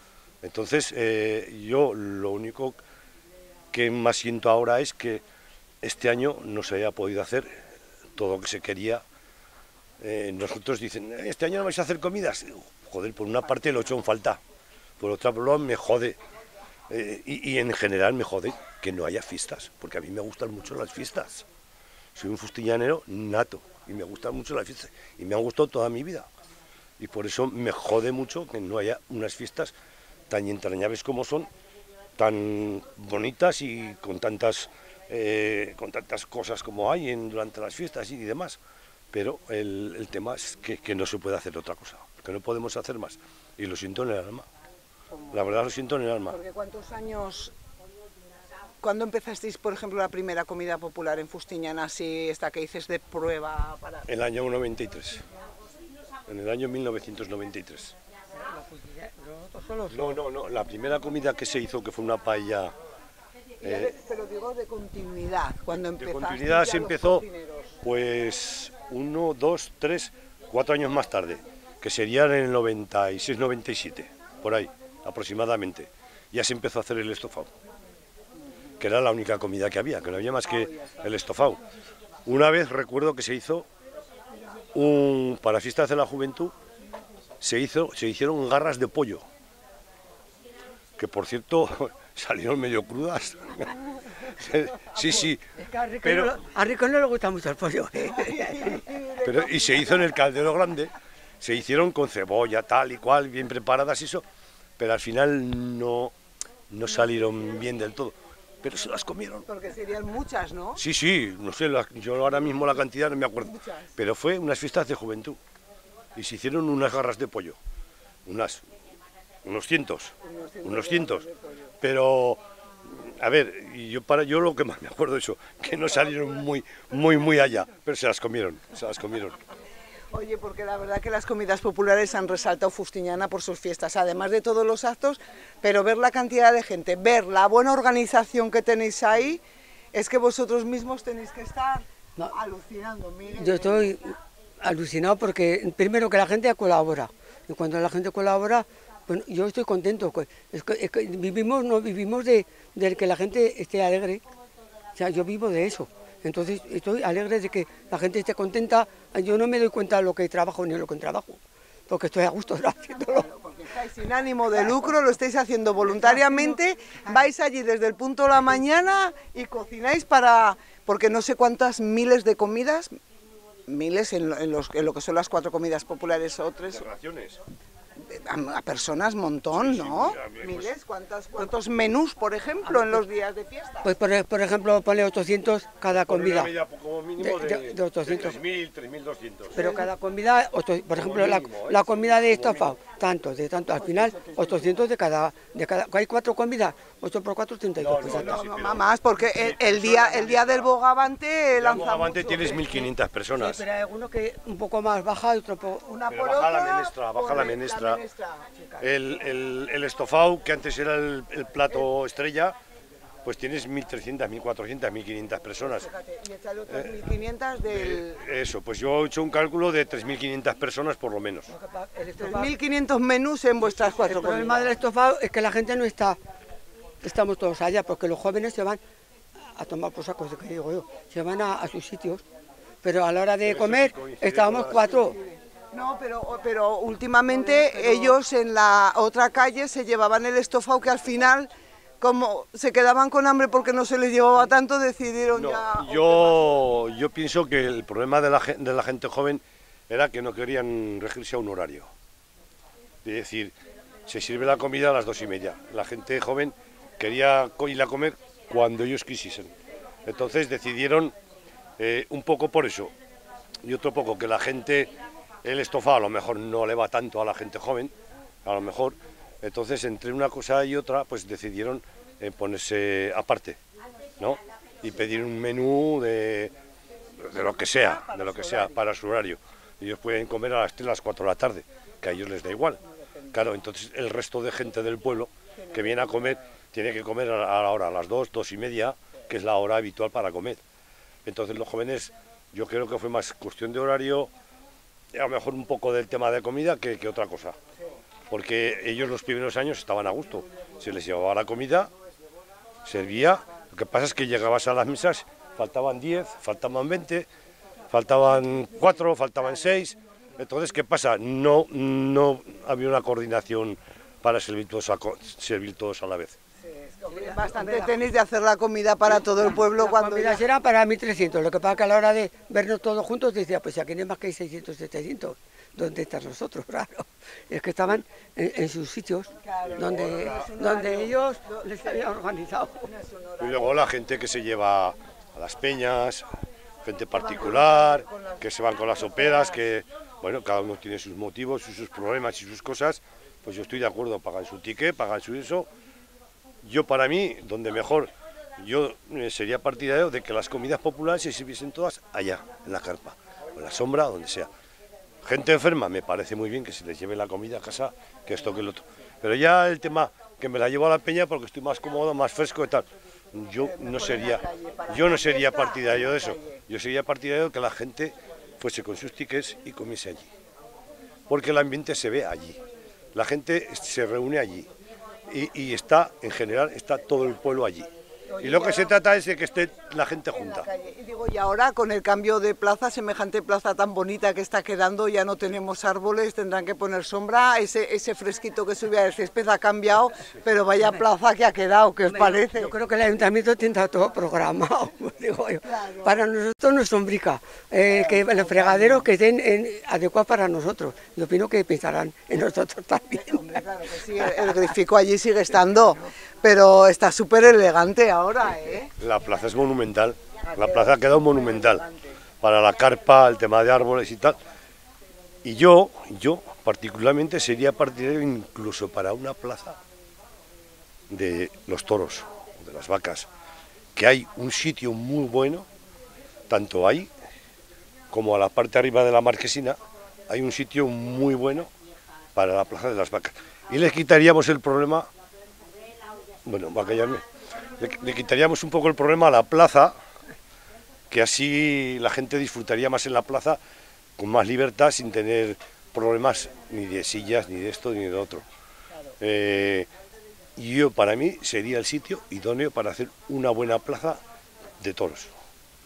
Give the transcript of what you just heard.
Entonces, eh, yo lo único que más siento ahora es que este año no se haya podido hacer todo lo que se quería eh, nosotros dicen, este año no vais a hacer comidas. Joder, por una parte lo he hecho en falta, por otra me jode. Eh, y, y, en general me jode que no haya fiestas, porque a mí me gustan mucho las fiestas. Soy un fustillanero nato y me gustan mucho las fiestas y me han gustado toda mi vida. Y por eso me jode mucho que no haya unas fiestas tan entrañables como son, tan bonitas y con tantas, eh, con tantas cosas como hay en, durante las fiestas y demás. Pero el, el tema es que, que, no se puede hacer otra cosa, que no podemos hacer más. Y lo siento en el alma. La verdad lo siento en el alma. Porque ¿cuántos años ¿Cuándo empezasteis, por ejemplo, la primera comida popular en Fustiñana, así esta que dices de prueba? Para... El año 93. En el año 1993. No, no, no. La primera comida que se hizo, que fue una paella... Eh, pero digo de continuidad, cuando De continuidad se empezó, pues, uno, dos, tres, cuatro años más tarde, que serían en el 96-97, por ahí, aproximadamente. Ya se empezó a hacer el estofado que era la única comida que había, que no había más que el estofado. Una vez recuerdo que se hizo un para fiestas de la juventud se hizo se hicieron garras de pollo. Que por cierto salieron medio crudas. sí, sí. a, Rico pero, no, a Rico no le gusta mucho el pollo. pero, y se hizo en el caldero grande, se hicieron con cebolla, tal y cual, bien preparadas y eso, pero al final no, no salieron bien del todo pero se las comieron. Porque serían muchas, ¿no? Sí, sí, no sé, la, yo ahora mismo la cantidad no me acuerdo. Muchas. Pero fue unas fiestas de juventud. Y se hicieron unas garras de pollo. Unas, unos cientos, Unos cientos unos. Pero, a ver, y yo para yo lo que más me acuerdo de eso, que no salieron muy, muy, muy allá, pero se las comieron, se las comieron. Oye, porque la verdad que las comidas populares han resaltado Fustiñana por sus fiestas, además de todos los actos, pero ver la cantidad de gente, ver la buena organización que tenéis ahí, es que vosotros mismos tenéis que estar No. alucinando. Miguel. Yo estoy alucinado porque primero que la gente colabora y cuando la gente colabora, pues yo estoy contento. pues, Es que, es que vivimos, no vivimos de, de que la gente esté alegre. O sea, yo vivo de eso. Entonces estoy alegre de que la gente esté contenta. Yo no me doy cuenta de lo que trabajo ni de lo que trabajo, porque estoy a gusto haciéndolo. Porque estáis sin ánimo de lucro, lo estáis haciendo voluntariamente, vais allí desde el punto de la mañana y cocináis para, porque no sé cuántas miles de comidas, miles en lo, en los- en lo que son las cuatro comidas populares o tres, Raciones. A, a personas montón, Sí, ¿no? mira, pues- Miles, ¿cuántas, ¿cuántos menús, por ejemplo, en los días de fiesta? Pues por, por ejemplo, ponle 800 cada Por una comida. media como mínimo De- de, de- de 800. 3.000, 3.200. Pero cada comida, por ejemplo, la, mínimo, ¿eh? la comida de estofado, tanto, de tanto, al final 800 de cada, de cada, hay cuatro comidas, 8 por 4, 32. No, pues no, está. no, sí, No, pero- más, porque el, el día, el día del Bogavante Ya lanza Avante mucho. tienes 1.500 Sí, personas. pero hay alguno que un poco más baja y otro poco... Una Pero por baja la otra, menestra, baja la el- menestra. menestra, chicas. El, el, el estofado, que antes era el, el plato estrella, pues tienes 1.300, 1.400, 1.500 personas. Fíjate, y échale otras 1.500 del... Eso, pues yo he hecho un cálculo de 3.500 personas por lo menos. El estofado- 1.500 menús en vuestras cuatro el problema comidas. del estofado es que la gente no está, estamos todos allá, porque los jóvenes se van a tomar por sacos, de que digo yo, se van a, a sus sitios, pero a la hora de comer estábamos cuatro. No, pero, pero últimamente ellos en la otra calle se llevaban el estofado que al final, como se quedaban con hambre porque no se les llevaba tanto, decidieron No, ya... yo, yo pienso que el problema de la, gen- de la gente joven era que no querían regirse a un horario. Es decir, se sirve la comida a las dos y media. La gente joven quería ir a comer cuando ellos quisiesen. Entonces decidieron eh, un poco por eso y otro poco que la gente, el estofado a lo mejor no le va tanto a la gente joven, a lo mejor. Entonces entre una cosa y otra pues decidieron eh, ponerse aparte, ¿no? Y pedir un menú de, lo que sea, de lo que sea para su horario. Ellos pueden comer a las 3, a las 4 de la tarde, que a ellos les da igual. Claro, entonces el resto de gente del pueblo que viene a comer tiene que comer a la hora, a las 2, 2 y media, que es la hora habitual para comer. Entonces los jóvenes, yo creo que fue más cuestión de horario, a lo mejor un poco del tema de comida que, que otra cosa. Porque ellos los primeros años estaban a gusto. Se les llevaba la comida, servía. Lo que pasa es que llegabas a las mesas, faltaban 10, faltaban 20, faltaban cuatro, faltaban seis. Entonces, ¿qué pasa? No, no había una coordinación para servir todos a, servir todos a la vez. Bastante tenéis de hacer la comida para todo el pueblo la cuando comida ya- será para 1.300, lo que pasa que a la hora de vernos todos juntos decía, pues si aquí no hay más que 600, 700, ¿dónde están nosotros? Claro, es que estaban en, en sus sitios, donde, donde ellos les habían organizado. Y luego la gente que se lleva a las peñas, gente particular, que se van con las operas, que, bueno, cada uno tiene sus motivos, sus, sus problemas y sus cosas, pues yo estoy de acuerdo, pagan su ticket, pagan su eso. Yo para mí, donde mejor, yo eh, sería partidario de que las comidas populares se sirviesen todas allá, en la carpa, o en la sombra, donde sea. Gente enferma, me parece muy bien que se les lleve la comida a casa, que esto, que lo otro. Pero ya el tema que me la llevo a la peña porque estoy más cómodo, más fresco y tal. Yo no sería, yo no sería partidario de eso. Yo sería partidario de que la gente fuese con sus tickets y comiese allí. Porque el ambiente se ve allí. La gente se reúne allí. Y, y está, en general, está todo el pueblo allí. Y lo que se trata es de que esté la gente junta. Y digo, y ahora con el cambio de plaza, semejante plaza tan bonita que está quedando, ya no tenemos árboles, tendrán que poner sombra, ese, ese fresquito que subía el césped ha cambiado, pero vaya plaza que ha quedado, ¿qué os parece? Yo creo que el ayuntamiento tendrá todo programado, digo yo. Para nosotros no es sombrica, eh, que el fregadero que estén en, adecuado para nosotros. Yo opino que pensarán en nosotros también. Claro que sí, el, el grifico allí sigue estando, pero está súper elegante ahora, ¿eh? La plaza es monumental. La plaza ha quedado monumental. Para la carpa, el tema de árboles y tal. Y yo, yo particularmente sería partidario incluso para una plaza de los toros, de las vacas, que hay un sitio muy bueno, tanto ahí como a la parte arriba de la marquesina, hay un sitio muy bueno para la plaza de las vacas. Y les quitaríamos el problema, bueno, va a callarme, le, le quitaríamos un poco el problema a la plaza, que así la gente disfrutaría más en la plaza con más libertad sin tener problemas ni de sillas, ni de esto, ni de otro. Eh, y yo, para mí, sería el sitio idóneo para hacer una buena plaza de toros.